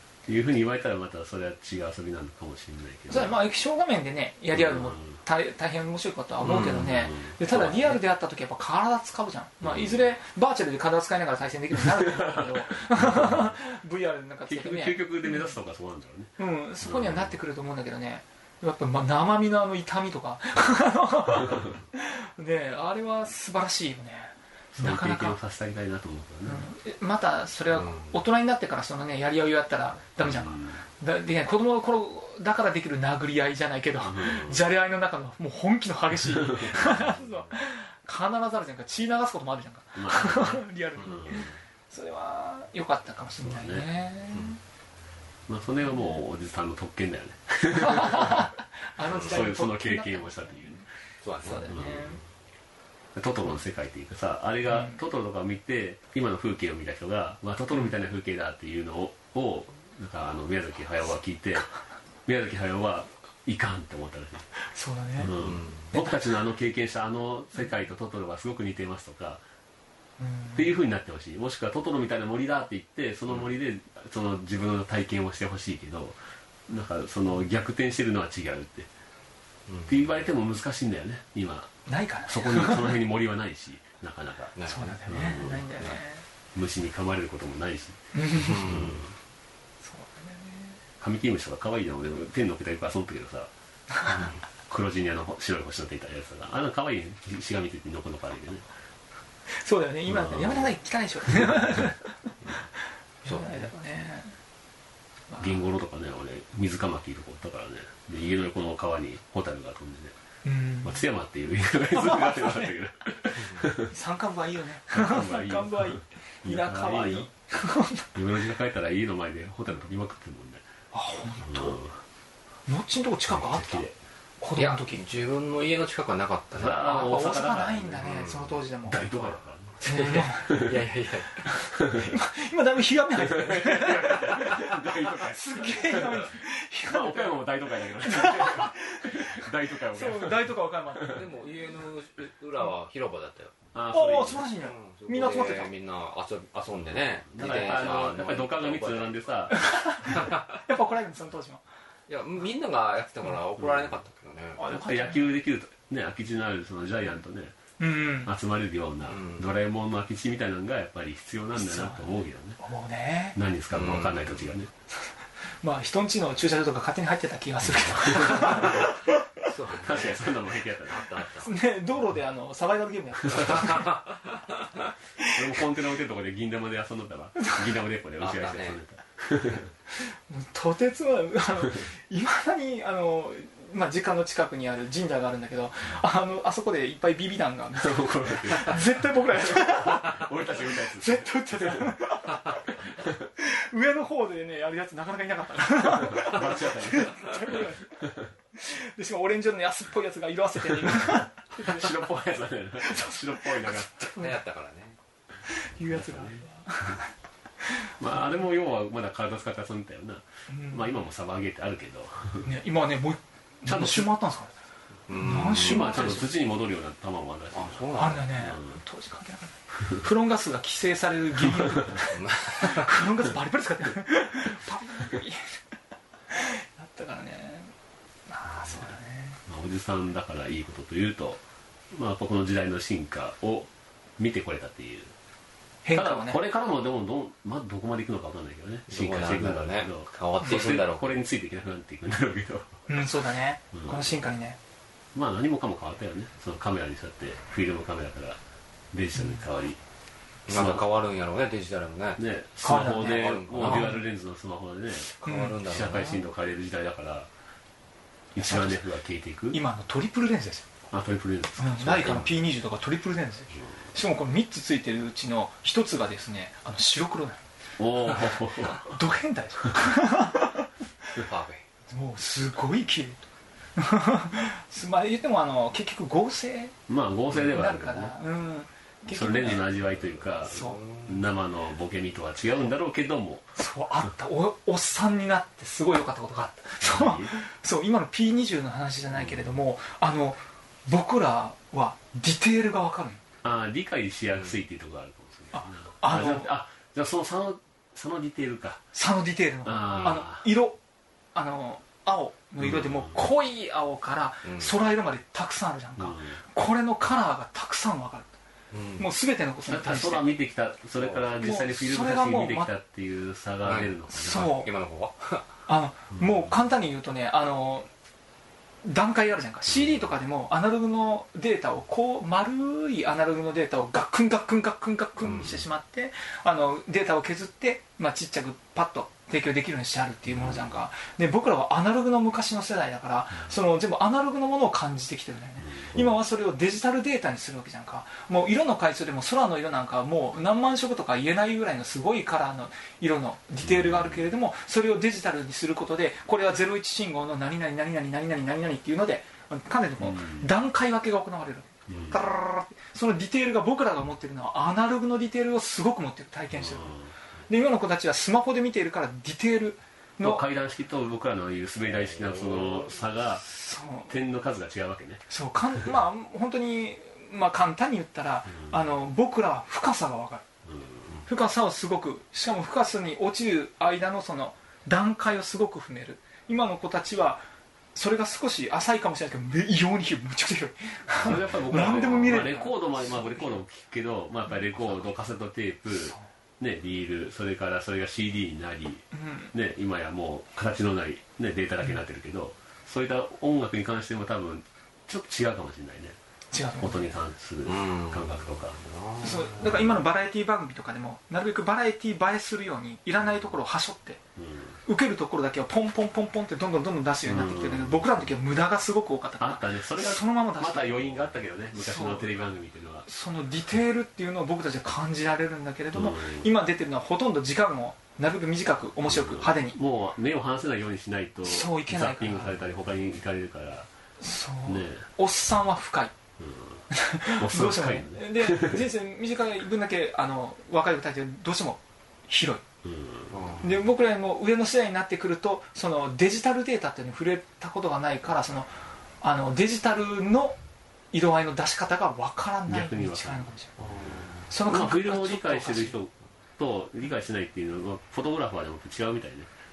いうふうに言われたらまたそれは違う遊びなのかもしれないけどそれはまあ液晶画面でねやり合うのもうん大大変面白いかとは思うけどね、うんうんでただリアルで会った時やっぱ体使うじゃん、まあ、いずれバーチャルで体使いながら対戦できるようになると 思 うけど VR でなんかつけ結て局ね究極で目指すとかそうなんだろうねうん、そこにはなってくると思うんだけどね、やっぱ、ま、生身のあの痛み とか、ね、あれは素晴らしいよね、そういなうか経な験をか、させてあげたいなと思ううからねんえまたそれはうん大人になってからその、ね、やり合いをやったらダメじゃん、 だでね子供の頃だからできる殴り合いじゃないけど、うじゃれ合いの中のもう本気の激しい、そう必ずあるじゃんか、血流すこともあるじゃんか、んまあリアルに、うんそれは良かったかもしれないね。そうだまあそれはもうおじさんの特権だよねあの時代そういうその経特権だ験っをしたっていうねそうだねたそうだよね、トトロの世界っていうかさあれがトトロとかを見て今の風景を見た人が、まあ、トトロみたいな風景だっていうのををなんかあの宮崎駿は聞いて宮崎駿はいかんって思ったらしいそうだね、うん僕たちのあの経験したあの世界とトトロはすごく似てますとか、っていうふうになってほしいもしくはトトロみたいな森だって言ってその森でその自分の体験をしてほしいけどなんかその逆転してるのは違うって、うんって言われても難しいんだよね今ないからねそこにその辺に森はないし なかなかねそうなんだよね、ないんだよね虫に噛まれることもないしそうなんだよねカミキリムシとか可愛いじゃん俺天の下よく遊んだけどさ黒地にあの白い星のついたやつとかあの可愛いねしがみついてのこのこあるよねそうだよね今だったらやめなさい汚いでしょやめなさいそうだだねろうねゲンゴロとかね俺水かまきいる子だからねで家の横の川にホタルが飛んでね、うんまあ、津山っていう犬がいるんだってなか ったけど山間部はいいよね山間部はいい山間部はいい田舎はい田舎はいいいよ夢の時間帰ったら家の前でホタル飛びまくってるもんねあほんうんのっちんとこ近くあっ綺た麗子い供のや時に自分の家の近くはなかったなああー大大阪だ阪からないねんだねうんその当時でも大都会だからねねいやいやいや 今だいぶ日が目入ってるね大都会すっげえ日が目日まあが岡山も大都会だけどね 大都会岡目山そう大とか和歌山あでも家の裏は広場だったよああ素晴そらしいねうんみんな集まってたそこでみんな遊び遊んでねだからやっぱあのやっぱり土管が三つ並んでさやっぱ怒られるのその当時もいやみんながやってたから怒られなかったけどね、あよかった野球できるとね空き地のあるそのジャイアントねうん集まれるような、うんドラえもんの空き地みたいなのがやっぱり必要なんだなと思うけどね思うね何に使うか分かんない時がね、まあ人んちの駐車場とか勝手に入ってた気がするそうあ確かにそんなもん平気やったなったあっ たけどね道路であのサバイバルゲームやってた俺もコンテナ置いてるとこで銀玉で遊んどったら銀玉でっこで打ち合いして遊んでたもうとてつもないいまだにあの、まあ、実家の近くにある神社があるんだけどあのあそこでいっぱいビビ弾が怒られてる絶対僕ら やる俺たちが打ったやつ絶対撃ってた上の方でねやるやつなかなかいなかった ねバチ当たでしかもオレンジ色の安っぽいやつが色あせてねり白っぽいやつだね白っぽいのが流行ったからねいうやつが、まああれも要はまだ体使って遊んでたよな、うんまあ今もサバゲーってあるけどね、今はねもうちゃんと何周回ったんですかねうん何周今回はっちょっとたんですか土に戻るような球もあるらしいあそうあなれんだだね、うん当時関係なかったフロンガスが規制され るギリギリフロンガスバリバリ使ってるパリバリだったからねまあそうだねまあ、おじさんだからいいことというと、まあ、やっぱこの時代の進化を見てこれたっていう変化はただねこれからもでもどん、まあ、どこまでいくのか分かんないけどね進化していくんだろうけどどこなんだろうね変わっていくんだろそうしてこれについていけなくなっていくんだろうけどうんそうだね、うんこの進化にねまあ何もかも変わったよねそのカメラにしたってフィルムカメラからデジタルに変わり、まだ変わるんやろうねデジタルもねね、スマホで、変わるねもうデュアルレンズのスマホでね変わるんだ被写ろうな界深度を変えれる時代だから一眼レフが消えていく今のトリプルレンズですよ、あトリプルレンズですか、ライカの P20 とかトリプルレンズですよしかもこの3つついてるうちの1つがですねあの白黒なのおおド変態でしょ パーフェもうすごい綺麗 とすまあ言ってもあの結局合成まあ合成でにはなあるるけどかねら、うん結その局レねンズの味わいというかそう生のボケ身とは違うんだろうけどもそうあったおおっさんになってすごい良かったことがあった そうそう今の P20 の話じゃないけれどもあの僕らはディテールが分かるのあー理解しやすいっていうところがあるかもしれないなああのじゃああじゃあその差の差のディテールか差のディテールのあーあの色あの青の色でも濃い青からうん空色までたくさんあるじゃんか、これのカラーがたくさん分かるうんもう全てのことだにった対らして空見てきたそれから実際にフィルム写真見てきたっていう差が出るのかなそう今の方はあのもう簡単に言うとねあの段階あるじゃんか CD とかでもアナログのデータをこう丸いアナログのデータをガックンガックンガックンガックンにしてしまって、あのデータを削って、まあ、ちっちゃくパッと提供できるようにしてあるっていうものじゃんか、で僕らはアナログの昔の世代だからその全部アナログのものを感じてきてるんだよね今はそれをデジタルデータにするわけじゃんかもう色の階数でも空の色なんかはもう何万色とか言えないぐらいのすごいカラーの色のディテールがあるけれどもそれをデジタルにすることでこれは01信号の何々何々何々何々っていうのでかなりこうんう段階分けが行われるうんタララララってそのディテールが僕らが持ってるのはアナログのディテールをすごく持ってる体験してるで今の子たちはスマホで見ているからディテールのの階段式と僕らのいう滑り台式のその差がそう点の数が違うわけねそうかんまあ本当にまあ簡単に言ったら、あの僕らは深さが分かる深さをすごくしかも深さに落ちる間のその段階をすごく踏める今の子たちはそれが少し浅いかもしれないけどめ異様に広いむちゃくちゃ広いそれやっぱり僕ら何でも見れるまあレコードまでまあレコードも聞くけどまあやっぱりレコードカセットテープねリールそれからそれが CD になりうんね、今やもう形のない、ね、データだけになってるけど、そういった音楽に関しても多分ちょっと違うかもしれないね違うと思う音に関するうん感覚とか、そうだから今のバラエティ番組とかでもなるべくバラエティ映えするようにいらないところをはしょってうん受けるところだけをポンポンポンポンってどんどんどんどん出すようになってきてるんだけどうん僕らの時は無駄がすごく多かったからあったねそれがそのまま出したまた余韻があったけどね昔そのうテレビ番組っていうのはそのディテールっていうのを僕たちは感じられるんだけれども、うん今出てるのはほとんど時間をなるべく短く面白く派手に、もう目を離せないようにしないとそういけないからザッピングされたり他に行かれるからそうねおっさんは深いもうすどごういしても深いねよねで人生短い分だけあの若い子たちはどうしても広うんいで僕らよりも上の世代になってくるとそのデジタルデータっていうのに触れたことがないからそのあのデジタルの色合いの出し方がわからない逆ににわか近らいないのかもしれないそのまあ感フ覚ィルがムをちょ理っとお解かししてる人と理解しないっていうのはフォトグラファーでも違うみたいね、